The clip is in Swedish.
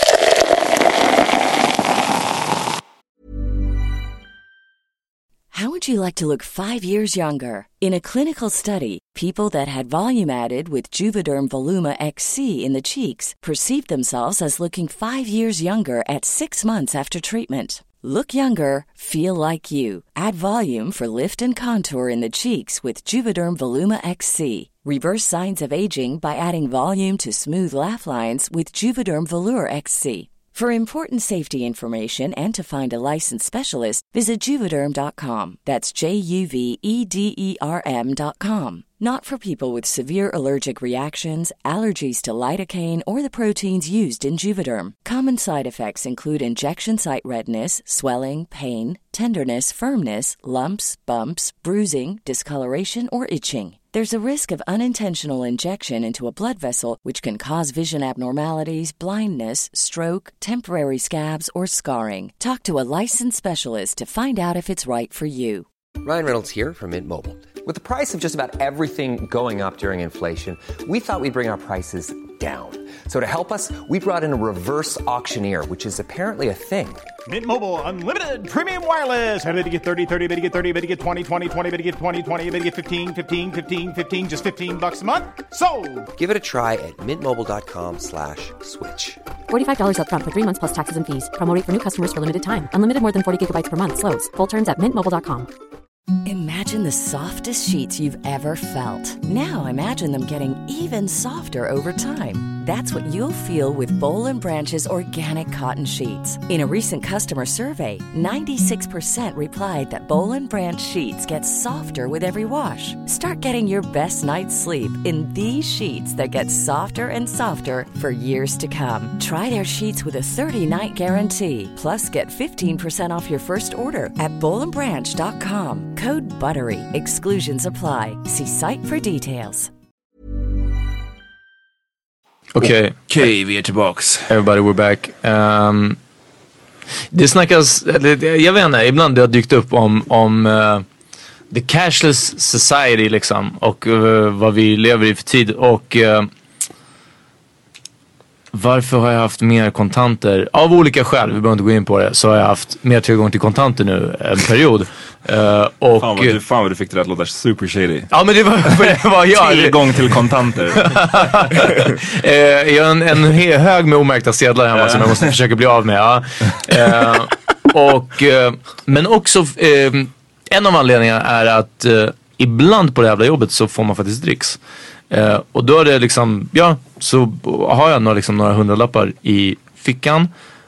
How would you like to look five years younger? In a clinical study, people that had volume added with Juvederm Voluma XC in the cheeks perceived themselves as looking five years younger at six months after treatment. Look younger, feel like you. Add volume for lift and contour in the cheeks with Juvederm Voluma XC. Reverse signs of aging by adding volume to smooth laugh lines with Juvederm Volure XC. For important safety information and to find a licensed specialist, visit juvederm.com. That's J U V E D E R M.com. Not for people with severe allergic reactions, allergies to lidocaine, or the proteins used in Juvederm. Common side effects include injection site redness, swelling, pain, tenderness, firmness, lumps, bumps, bruising, discoloration, or itching. There's a risk of unintentional injection into a blood vessel, which can cause vision abnormalities, blindness, stroke, temporary scabs, or scarring. Talk to a licensed specialist to find out if it's right for you. Ryan Reynolds here from Mint Mobile. With the price of just about everything going up during inflation, we thought we'd bring our prices down. So to help us, we brought in a reverse auctioneer, which is apparently a thing. Mint Mobile unlimited premium wireless. Ready to get 30, 30, bit to get 30, bit to get 20, 20, 20, bit to get 20, 20, bit to get 15, 15, 15, 15 just 15 bucks a month. So, Give it a try at mintmobile.com slash switch. $45 upfront for three months plus taxes and fees. Promo rate for new customers for limited time. Unlimited more than 40 gigabytes per month. Slows. Full terms at mintmobile.com. Imagine the softest sheets you've ever felt. Now imagine them getting even softer over time. That's what you'll feel with Bowl and Branch's organic cotton sheets. In a recent customer survey, 96% replied that Bowl and Branch sheets get softer with every wash. Start getting your best night's sleep in these sheets that get softer and softer for years to come. Try their sheets with a 30-night guarantee. Plus, get 15% off your first order at bowlandbranch.com. Code BUTTERY. Exclusions apply. See site for details. Okej. Okej, vi är tillbaks. Everybody we're back. Um, det snackas, eller, jag vet inte, ibland det har dykt upp om, om eh, the cashless society liksom och eh, vad vi lever i för tid och eh, varför har jag haft mer kontanter? Av olika skäl, vi behöver inte gå in på det, så har jag haft mer tillgång till kontanter nu en period. Eh, och, Fan vad, du, fan vad du fick det att låta super shady. Ja men det var, det var jag. Tillgång till kontanter. Eh, jag har en, en hög med omärkta sedlar hemma som jag måste försöka bli av med. Eh, och, men också, en av anledningarna är att ibland på det jävla jobbet så får man faktiskt dricks. Och då är det liksom, ja, så har jag några, liksom, några hundralappar i fickan.